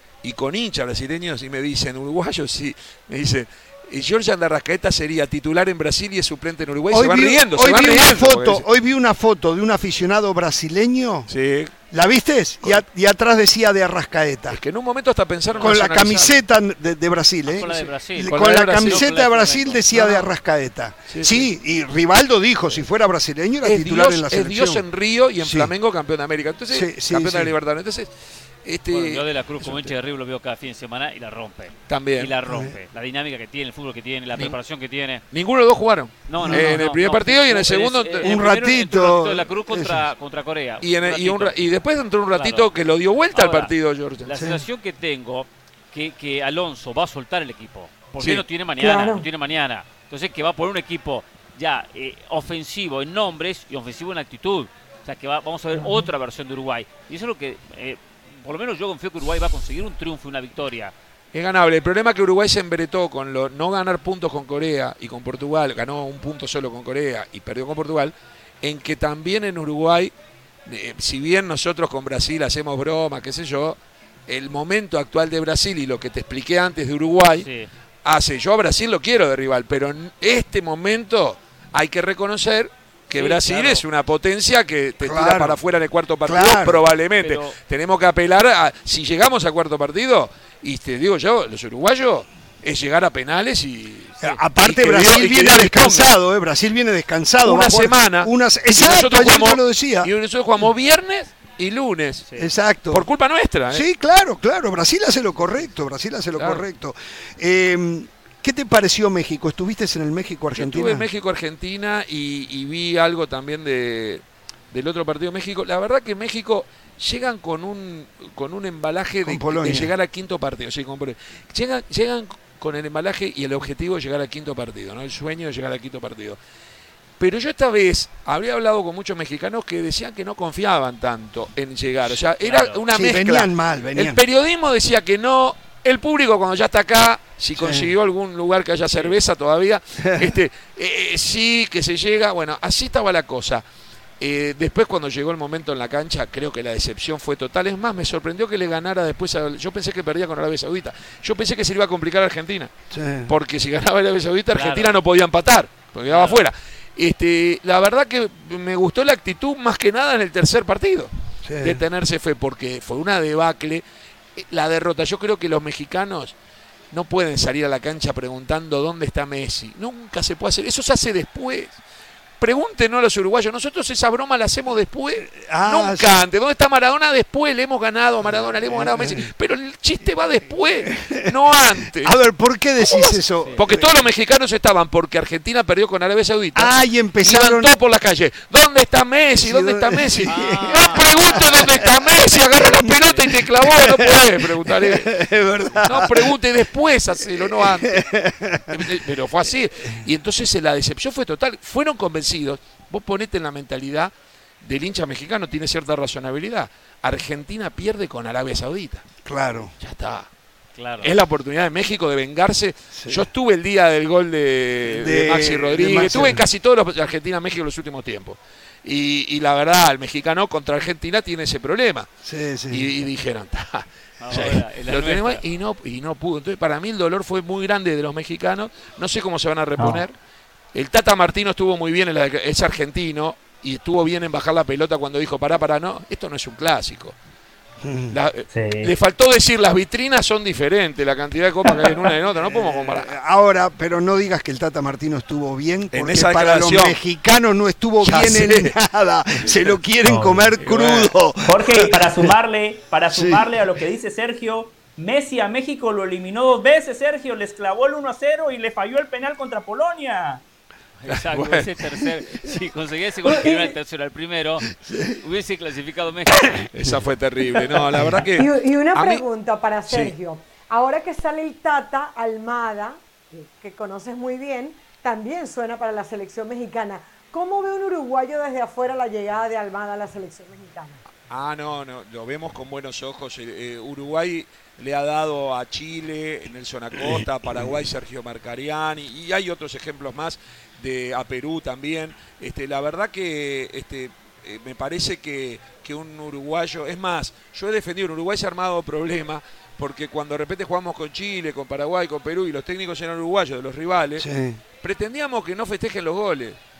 y con hinchas brasileños y me dicen, uruguayos, sí, me dicen. Eh, Georgian de Arrascaeta sería titular en Brasil y es suplente en Uruguay. se Hoy van vi, riendo, hoy se van vi una riendo. foto, hoy vi una foto de un aficionado brasileño. Sí, ¿La viste? Y, a- y atrás decía de Arrascaeta. es que en un momento hasta pensaron Con la camiseta de, de Brasil, ¿eh? Con la de Brasil. Con, Con la la, de Brasil. camiseta de Brasil decía No, de. Arrascaeta. Sí, Sí, y Rivaldo dijo, si fuera brasileño era es titular Dios, en la es selección. Dios en Río y en Sí. Flamengo campeón de América. Entonces, Sí, sí, campeón de la. Libertad. Entonces, este Bueno, yo de la Cruz es como hincha de River lo veo cada fin de semana y la rompe. también. Y la rompe. La dinámica que tiene, el fútbol que tiene, la Ni- preparación que tiene. Ninguno de los dos jugaron. No, no, Eh, no, en el primer no. partido y en el segundo. en el Un primero ratito, de la Cruz contra, contra Corea. y, en el- y, un ra- ratito. y después entró un ratito Claro. que lo dio vuelta al Ahora, partido, George. La sensación que tengo que, que Alonso va a soltar el equipo. Porque Sí. no tiene mañana, Claro. no tiene mañana. Entonces que va a poner un equipo ya eh, ofensivo en nombres y ofensivo en actitud. O sea que va- vamos a ver otra versión de Uruguay. Y eso es lo que, eh, por lo menos yo confío que Uruguay va a conseguir un triunfo y una victoria. Es ganable. El problema es que Uruguay se embretó con lo, no ganar puntos con Corea y con Portugal. Ganó un punto solo con Corea y perdió con Portugal. En que también en Uruguay, eh, si bien nosotros con Brasil hacemos broma, qué sé yo, el momento actual de Brasil y lo que te expliqué antes de Uruguay, Sí. hace. Yo a Brasil lo quiero de rival, pero en este momento hay que reconocer que Sí, Brasil claro. es una potencia que te tira para afuera en el cuarto partido, Claro. probablemente. Pero- Tenemos que apelar a. Si llegamos a cuarto partido, y te digo yo, los uruguayos, es llegar a penales y. Eh, Aparte, y Brasil viene descansado, ¿eh? Brasil viene descansado. Una semana. Una, exacto, nosotros jugamos- yo lo decía. Y nosotros jugamos viernes y lunes. Sí. Exacto. Por culpa nuestra. ¿eh? Sí, claro, claro. Brasil hace lo correcto. Brasil hace lo correcto. Eh, ¿Qué te pareció México? ¿Estuviste en el México-Argentina? estuve en México-Argentina y, y vi algo también de, del otro partido de México. La verdad que México llegan con un con un embalaje Con de, Polonia. de llegar al quinto partido. Sí, con. Llegan, llegan con el embalaje y el objetivo de llegar al quinto partido, ¿no? El sueño de llegar al quinto partido. Pero yo esta vez habría hablado con muchos mexicanos que decían que no confiaban tanto en llegar. O sea, era Claro. una Sí, mezcla. venían mal, venían. El periodismo decía que no. El público cuando ya está acá, si consiguió algún lugar que haya cerveza todavía, este, eh, eh, sí, que se llega. Bueno, así estaba la cosa. Eh, después cuando llegó el momento en la cancha, creo que la decepción fue total. Es más, me sorprendió que le ganara después. a- yo pensé que perdía con Arabia Saudita. Yo pensé que se le iba a complicar a Argentina. Sí. Porque si ganaba Arabia Saudita, Claro. Argentina no podía empatar, porque quedaba Claro. afuera. Este, la verdad que me gustó la actitud más que nada en el tercer partido Sí. de tenerse fe, porque fue una debacle. La derrota, yo creo que los mexicanos no pueden salir a la cancha preguntando dónde está Messi. Nunca se puede hacer. Eso se hace después. Pregúntenos a los uruguayos. Nosotros esa broma la hacemos después. Ah, Nunca sí. antes. ¿Dónde está Maradona? Después le hemos ganado a Maradona, le hemos ganado a Messi. Pero el chiste va después, no antes. A ver, ¿por qué decís eso? Porque todos los mexicanos estaban porque Argentina perdió con Arabia Saudita. Ah, y empezaron. todos por la calle. ¿Dónde está Messi? ¿Dónde ¿dónde- está Messi? Ah. No preguntes dónde está Messi. Agarra la pelota y te clavó. No puedes preguntar. Es verdad. No pregunte después, hacelo, no antes. Pero fue así. Y entonces eh, la decepción fue total. Fueron convencidos. Vos ponete en la mentalidad del hincha mexicano, tiene cierta razonabilidad. Argentina pierde con Arabia Saudita. Claro. Ya está. Claro. Es la oportunidad de México de vengarse. Sí. Yo estuve el día del gol de, de De- Maxi de Rodríguez, Maxi. estuve en casi todos los Argentina-México en los últimos tiempos. Y, y la verdad, el mexicano contra Argentina tiene ese problema. Sí, sí. Y, y dijeron, "Ta, Ahora, es la lo tenemos nuestra. y no, y no pudo. Entonces, para mí el dolor fue muy grande de los mexicanos. No sé cómo se van a reponer. El Tata Martino estuvo muy bien, en la- es argentino, y estuvo bien en bajar la pelota cuando dijo, pará, pará, no, esto no es un clásico. La- eh, Sí. Le faltó decir, las vitrinas son diferentes, la cantidad de copas que hay en una y en otra, no podemos Eh, comparar. Ahora, pero no digas que el Tata Martino estuvo bien, porque esa para los mexicanos no estuvo Ya bien sé. en nada. Se lo quieren No, comer crudo. Jorge, y para sumarle, para Sí. sumarle a lo que dice Sergio, Messi a México lo eliminó dos veces, Sergio, les clavó el 1 a 0 y le falló el penal contra Polonia. Exacto, Bueno. ese tercer, si conseguía ese gol el tercero al primero, hubiese clasificado México. Esa fue terrible. No, la verdad que. Y, y una mí- pregunta para Sí. Sergio. Ahora que sale el Tata Almada, que, que conoces muy bien, también suena para la selección mexicana. ¿Cómo ve un uruguayo desde afuera la llegada de Almada a la selección mexicana? Ah, no, no, lo vemos con buenos ojos. Eh, eh, Uruguay le ha dado a Chile, Nelson Acosta, a Paraguay, Sergio Marcarián, y, y hay otros ejemplos más, de a Perú también. Este, la verdad que este, eh, me parece que, que un uruguayo, es más, yo he defendido, en Uruguay se ha armado problema, porque cuando de repente jugamos con Chile, con Paraguay, con Perú, y los técnicos eran uruguayos de los rivales, Sí. pretendíamos que no festejen los goles.